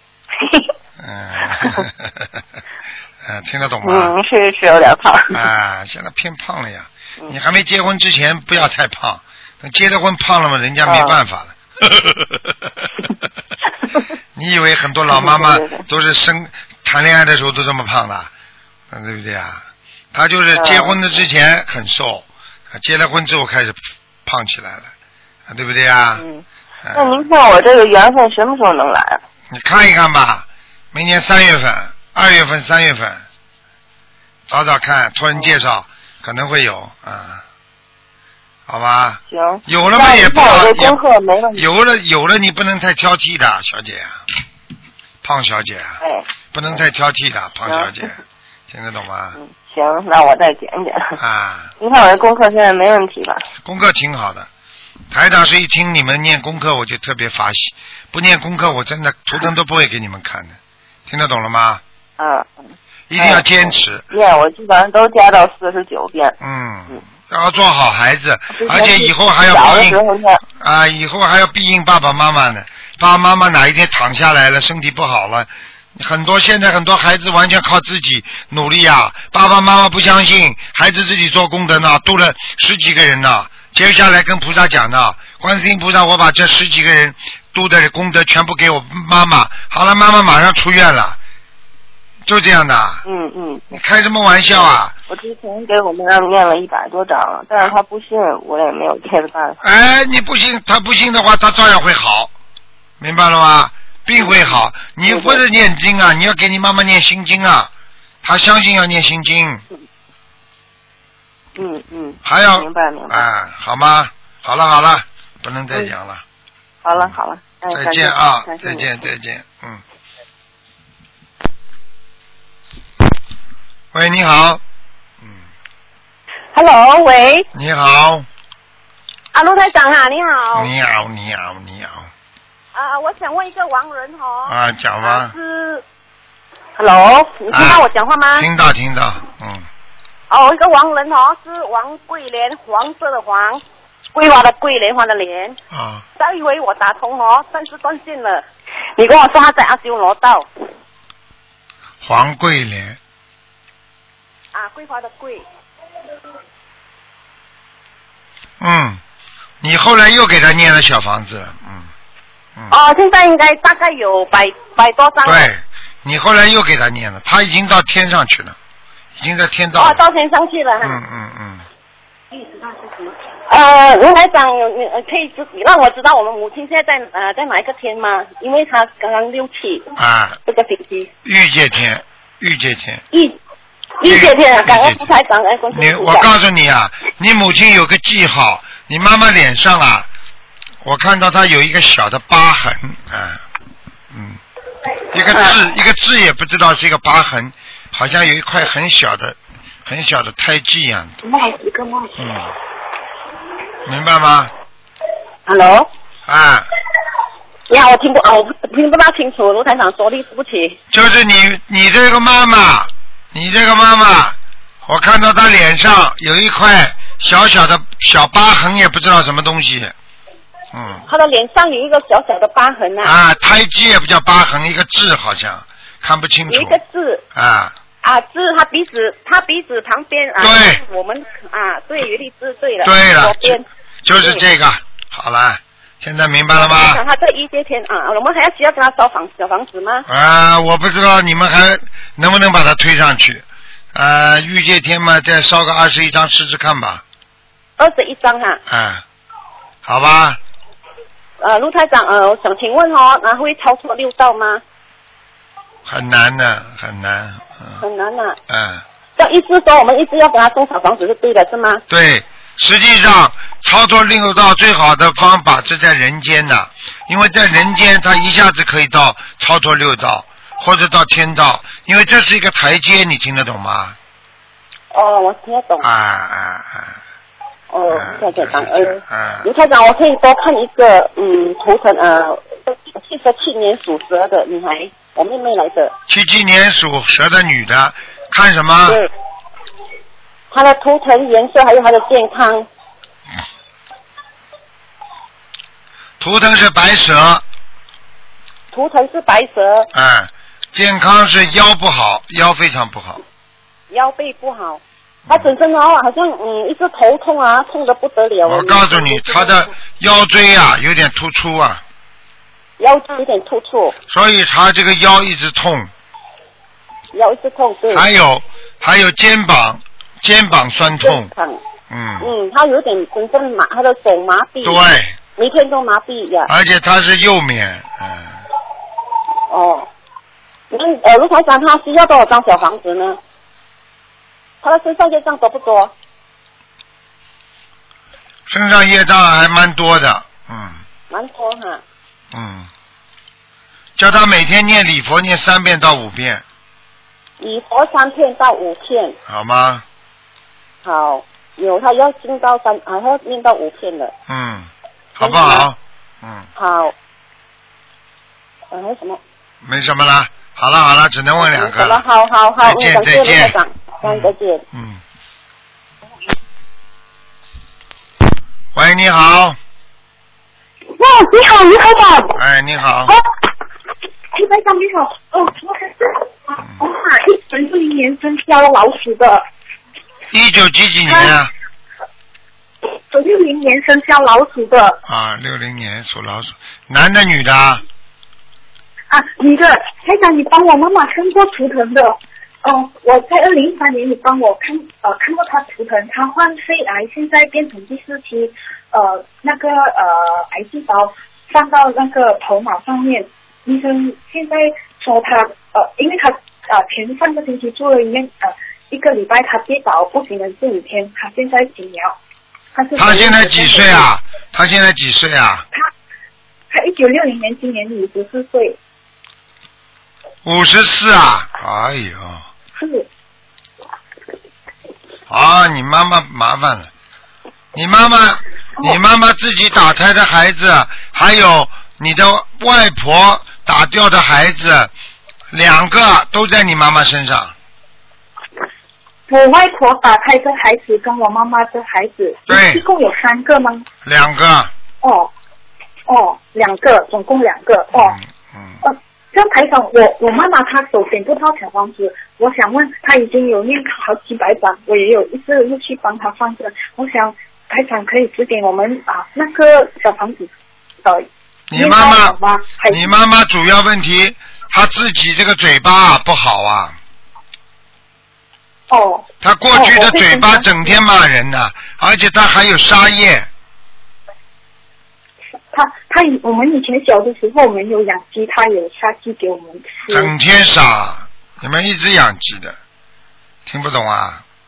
嗯，呃，听得懂吗？嗯，是是有点胖。啊，现在偏胖了呀。嗯你还没结婚之前不要太胖，等结了婚胖了嘛，人家哦没办法了。 你以为很多老妈妈 对对对都是生谈恋爱的时候都这么胖的，啊对不对啊？她就是嗯结婚的之前很瘦，啊结了婚之后开始胖起来了，啊对不对啊？嗯，啊那您看我这个缘分什么时候能来啊？你看一看吧，明年三月份、二月份、三月份，找找看，托人介哦绍、可能会有啊，好吧？行，有了嘛那也您不看好我，这也功课没问题。有了有了你不能太挑剔的，小姐啊，胖小姐啊，哎，不能太挑剔的，胖小姐行，听得懂吗？嗯，行，那我再减减。啊，您看我这功课现在没问题吧？功课挺好的。台长是一听你们念功课，我就特别发喜；不念功课，我真的图腾都不会给你们看的。听得懂了吗？嗯，一定要坚持。念我基本上都加到四十九遍。嗯嗯，要做好孩子之，前而且以后还要小的庇时应候念，啊，以后还要庇应爸爸妈妈呢。爸爸妈妈哪一天躺下来了，身体不好了，很多现在很多孩子完全靠自己努力啊。爸爸妈妈不相信，孩子自己做功德呢，度了十几个人呢。接下来跟菩萨讲呢，观世音菩萨，我把这十几个人度的功德全部给我妈妈。好了，妈妈马上出院了，就这样的。嗯嗯，你开什么玩笑啊？我之前给我妈念了一百多章了，但是她不信，我也没有别的办法。哎，你不信，他不信的话，他照样会好，明白了吗？病会好。你对对不是念经啊，你要给你妈妈念心经啊，她相信要念心经，嗯嗯，还要明白明白。啊，好吗？好了好了，不能再讲了，好了好了，哎，再感谢见啊，感谢再您见再见，嗯。喂，你好，嗯 Hello，喂，你好，啊，陆台长啊，你好。你好，你好，你好，啊，我想问一个王仁宏。啊，讲啊吧，是。Hello，你听到我讲话吗？听到听到，嗯，哦，一个王仁宏是王桂莲，黄色的黄，桂花的桂，莲花的莲。啊，上一回我打通哦，但是断线了。你跟我说他在阿修罗道。黄桂莲，啊，桂花的桂，嗯，你后来又给他念了小房子了，嗯嗯，哦，现在应该大概有百百多张。。对，你后来又给他念了，他已经到天上去了，已经在天道哦，了，到天上去了哈。嗯嗯嗯，呃，卢台长，你呃可以知你让我知道我们母亲现在在呃在哪一个天吗？因为她刚刚六七啊，这个星期，欲界天，欲界天，一一姐天啊，感恩卢台长，感恩观世你音菩我萨告诉你啊，你母亲有个记号，你妈妈脸上啊，我看到她有一个小的疤痕啊，嗯，一个痣嗯一个痣也不知道是一个疤痕，好像有一块很小的很小的胎记一样的，哎嗯，明白吗？ Hello，啊，你好，我听不啊，我不听不大清楚，卢台长说的，对不起。就是你你这个妈妈，你这个妈妈，我看到她脸上有一块小小的小疤痕，也不知道什么东西，嗯。她的脸上有一个小小的疤痕啊，啊，胎记也不叫疤痕，一个痣好像看不清楚有一个痣啊。啊，痣她鼻子，她鼻子旁边啊，对我们啊，对，有一粒痣，对了，对了左边。就是这个。好了，现在明白了卢台长吗？她这一姐天啊，我们还要需要给她烧房小房子吗？啊，我不知道你们还能不能把它推上去。呃，玉界天嘛，再烧个二十一张试试看吧。二十一张哈、啊，好吧，呃，陆台长，呃，我想请问哦，那会操作六道吗？很难的，很难。嗯很难啊。嗯，这样意思说我们一直要给他送小房子是对的，是吗？对，实际上操作六道最好的方法是在人间的，因为在人间他一下子可以到超脱六道，或者到天道，因为这是一个台阶，你听得懂吗？哦，我听得懂。啊啊啊！哦，谢谢感恩。啊卢台长，我可以多看一个，嗯，图腾，呃，七十七年属蛇的女孩，我妹妹来的，七七年属蛇的女的，看什么？对。她的图腾颜色还有她的健康，图腾是白蛇，图腾是白蛇，啊，健康是腰不好，腰非常不好，腰背不好。她整身哦，好像嗯，一直头痛啊，痛得不得了。我告诉你，她的腰椎啊有点突出啊，腰椎有点突出。所以她这个腰一直痛。腰一直痛，嗯对，还有还有肩膀肩膀酸痛正，常。嗯，嗯，他有点浑身麻，他的手麻痹，对，哎每天都麻痹呀。而且他是右面，嗯，哦，那呃，卢台长他需要多少张小房子呢？他的身上业障多不多？身上业障还蛮多的，嗯蛮多哈。嗯，叫他每天念礼佛念三遍到五遍，以佛三片到五片，好吗？好，有他要进到三啊，他要念到五片了，嗯，好不好？嗯，好。呃，还有什么？没什么啦，好了好了，只能问两个什嗯么？了，好好再好，见嗯感谢再卢台见长，感恩再见。嗯。喂，你好，哇，你好，你好吧？哎，你好，哦，哎，班长你好，哦，我是我买一本六零年生肖老鼠的，一九几几年啊？本六零年生肖老鼠的啊，六零年属老鼠，男的女的啊？啊，你的班长，你帮我妈妈看过图腾的，哦，我在二零一八年你帮我看呃看过她图腾，她患肺癌，现在变成第四期，呃，那个呃癌细胞放到那个头脑上面，医生现在说他呃，因为他呃前上个星期住了医院呃一个礼拜，他跌倒不省人事五天，他现在几秒？他是他现在几岁？啊？他现在几岁啊？他他一九六零年，今年五十四岁，五十四啊！哎呦，是啊，你妈妈麻烦了，你妈妈，你妈妈自己打胎的孩子，还有你的外婆打掉的孩子，两个都在你妈妈身上。我外婆打胎的孩子跟我妈妈的孩子，对一共有三个吗？两个，哦，哦，两个，总共两个，哦，嗯嗯，呃，像台长，我我妈妈她手选不到小房子，我想问她已经有念好几百版，我也有一直陆续帮她放着。我想台长可以指点我们啊，那个小房子，呃，你妈念得好妈吗还，是你妈妈主要问题，她自己这个嘴巴不好啊，哦她过去的哦我会嘴巴跟她整天骂人的，而且她还有沙业，他他以我们以前小的时候，我们有养鸡，他有杀鸡给我们吃，整天傻，你们一直养鸡的，听不懂啊？